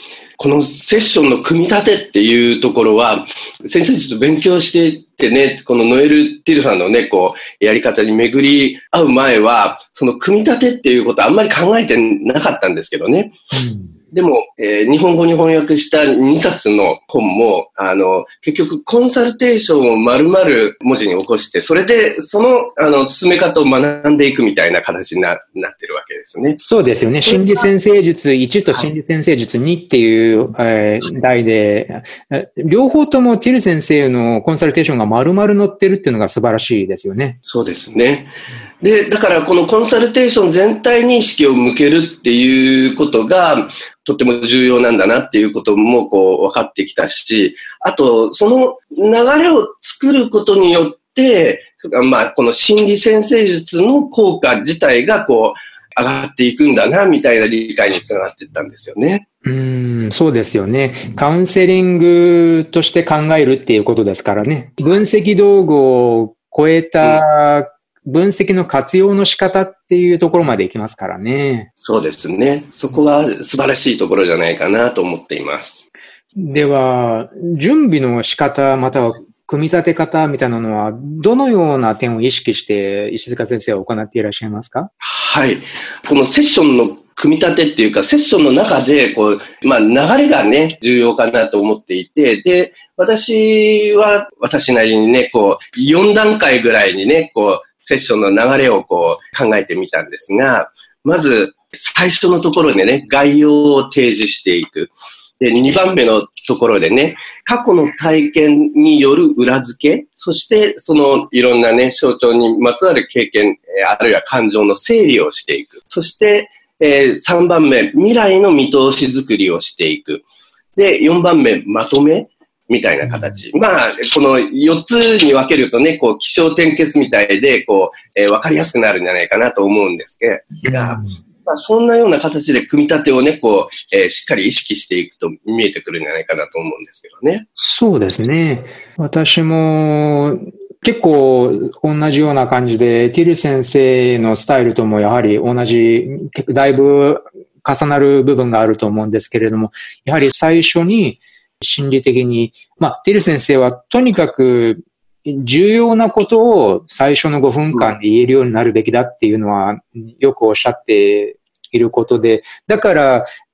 このセッションの組み立てっていうところは、先生ちょっと勉強してってね、このノエル・ティルさんのね、こう、やり方に巡り合う前は、その組み立てっていうことあんまり考えてなかったんですけどね。でも、えー日本語に翻訳した2冊の本も、あの、結局コンサルテーションを丸々文字に起こして、それで、その、あの、進め方を学んでいくみたいな形にななってるわけですね。そうですよね。心理先生術1と心理先生術2っていう、えー題で、え両方ともティル先生のコンサルテーションが丸々載ってるっていうのが素晴らしいですよね。そうですね。で、だからこのコンサルテーション全体に意識を向けるっていうことが、とっても重要なんだなっていうこともこう分かってきたし、あと、その流れを作ることによって、まあ、この心理先生術の効果自体がこう、上がっていくんだな、みたいな理解につながっていったんですよね。うーん、そうですよね。カウンセリングとして考えるっていうことですからね。分析道具を超えた分析の活用の仕方っていうところまでいきますからね。そうですね。そこは素晴らしいところじゃないかなと思っています。では、準備の仕方、または組み立て方みたいなのは、どのような点を意識して石塚先生は行っていらっしゃいますか？はい。このセッションの組み立てっていうか、セッションの中で、こう、まあ、流れがね、重要かなと思っていて、で、私は、私なりにね、こう、4段階ぐらいにね、こう、セッションの流れをこう、考えてみたんですが、まず、最初のところでね、概要を提示していく。で、2番目のところでね、過去の体験による裏付け、そしてそのいろんなね、象徴にまつわる経験、あるいは感情の整理をしていく。そして、え3番目、未来の見通し作りをしていく。で、4番目、まとめみたいな形。まあ、この4つに分けるとね、こう、気象転結みたいで、こう、えーわかりやすくなるんじゃないかなと思うんですけど、がまあ、そんなような形で組み立てをね、こう、えーしっかり意識していくと見えてくるんじゃないかなと思うんですけどね。そうですね。私も結構同じような感じで、ティル先生のスタイルともやはり同じ、だいぶ重なる部分があると思うんですけれども、やはり最初に心理的に、まあ、ティル先生はとにかく重要なことを最初の5分間で言えるようになるべきだっていうのはよくおっしゃっていることで、だから